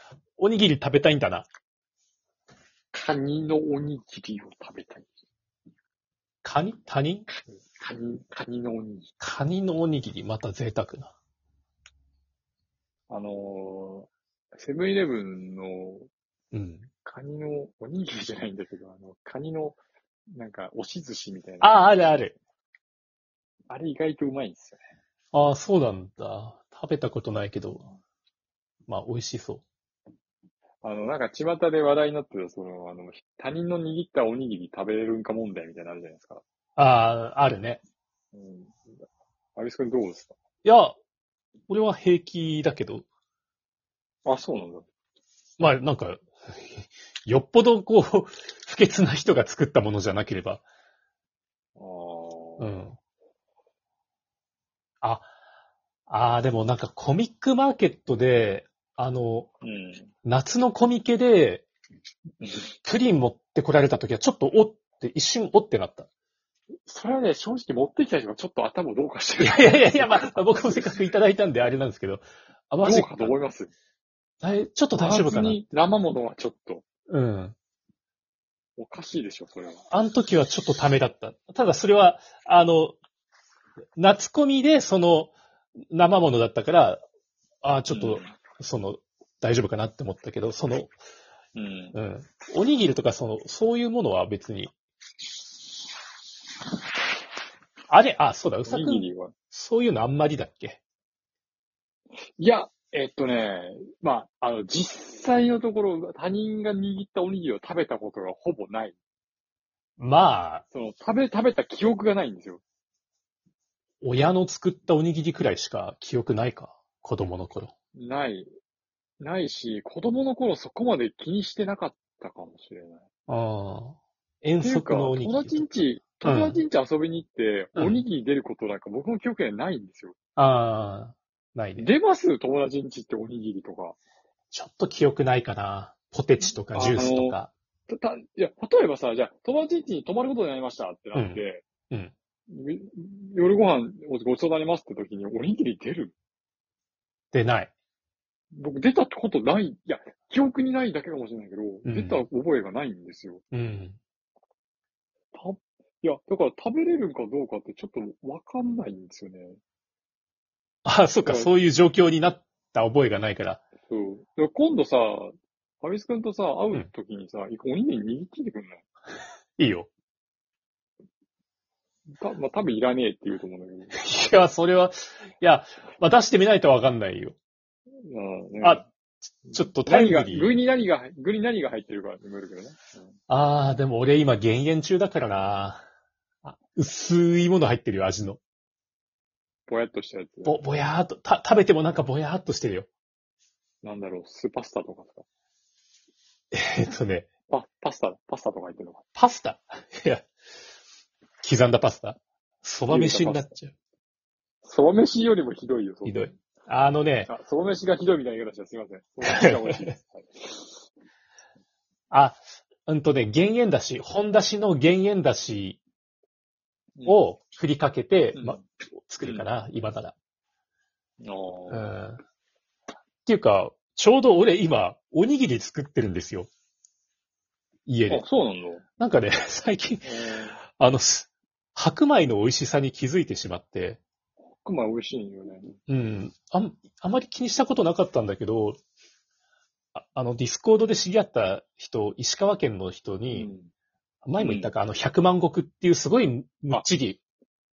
おにぎり食べたいんだな。カニのおにぎりを食べたい。カニ他人カニ、カニのおにぎり。カニのおにぎり、また贅沢な。あのー、セブンイレブンのうん。カニのおにぎりじゃないんだけど、あの、カニのなんか押し寿司みたいな。ああ、あるある。あれ意外とうまいんですよね。ああ、そうなんだ。食べたことないけど。まあ、美味しそあの、なんか巷で話題になってる、その、あの、他人の握ったおにぎり食べれるんか問題みたいなのあるじゃないですか。う。ああ、あるね。うん。アビス君どうですかいや、俺は平気だけど、あ、そうなんだ。まあ、なんか、 よっぽどこう、 不潔な人が作ったものじゃなければ。あうーん。あ、ああ、でもなんかコミックマーケットで、あの、うん。夏のコミケでうん、プリン持ってこられた時はちょっとおって、一瞬おってなった。それはね、正直持ってきた人がちょっと頭どうかしている。やいやいや いや、まあ、僕もせっかくいただいたんであれなんですけど。あ、どマジうかかと。思います。えちょっと大丈夫か別な。に生物はちょっと、うん。おかしいでしょ、それは。あの時はちょっとためだった。ただそれは、あの、夏コミでその生ものだったから、ああ、ちょっと、その、大丈夫かなって思ったけど、その、うん。うん。うん。おにぎりとか、その、そういうものは別に。あれあ、そうだ、うおさくにぎりん、は。そういうのあんまりだっけいや、えっとね、まあ、あの、実際のところ、他人が握ったおにぎりを食べたことがほぼない。まあ、その、食べ、食べた記憶がないんですよ。親の作ったおにぎりくらいしか記憶ないか。子供の頃。ない。ないし、子供の頃そこまで気にしてなかったかもしれない。ああ。遠っていう足か、のおに友ぎ達りん。ち、友達んち遊びに行って、うんおにぎり出ることなんか僕の記憶にはないんですよ。ああ、ないね。出ます友達んちっておにぎりとか。ちょっと記憶ないかな。ポテチとかジュースとか。た、た、いや、例えばさ、じゃあ、友達んちに泊まることになりましたってなって、うんみ夜ご飯ごごちそうになりますって時に、おにぎり出るでない。僕出たことない、いや、記憶にないだけかもしれないけど、うん出た覚えがないんですよ。うん。た、いや、だから食べれるかどうかってちょっとわかんないんですよね。ああ、そうか、そうそういう状況になった覚えがないから。そう。だから今度さ、ハビス君とさ、会う時にさ、おにぎり握ってきてくんないいいよ。た、まあ、多分いらねえって言うと思うんだけど。いや、それは、いや、まあ、出してみないとわかんないよ。うんあちょっとタイ何ムが、リ具ー。に何が、具に何が入ってるかにもよるけどね。ああ、でも俺今減塩中だからな。あ薄いもの入ってるよ、味の。ぼやっとしたやつ。ぼ、ぼやーっと、た、食べてもなんかぼやーっとしてるよ。 なんだろう、スーパスタとかさ。えっとね、パ、パスタ、パスタとか入ってるのか。パスタ。いや、刻んだパスタ。そば飯になっちゃ。そば飯よりもひどいよ、そううひどい。。あのね、あ、そば飯がひどいみたいな言い方したすいません。そば飯が美味しいです。 はいあ、うんとね、減塩だし、本だしの減塩だしを振りかけて、うんま、作るかな、今なら。あーうんっていうか、ちょうど俺今、おにぎり作ってるんですよ。家であ、。そうなんだ。なんかね、 最近、うんあの、す白米の美味しさに気づいてしまって、白米美味しいんよね。うん、あん、あまり気にしたことなかったんだけど、ああの、ディスコードで知り合った人、石川県の人うに、ん。前も言ったか、あの、百万石っていうすごいむっちり、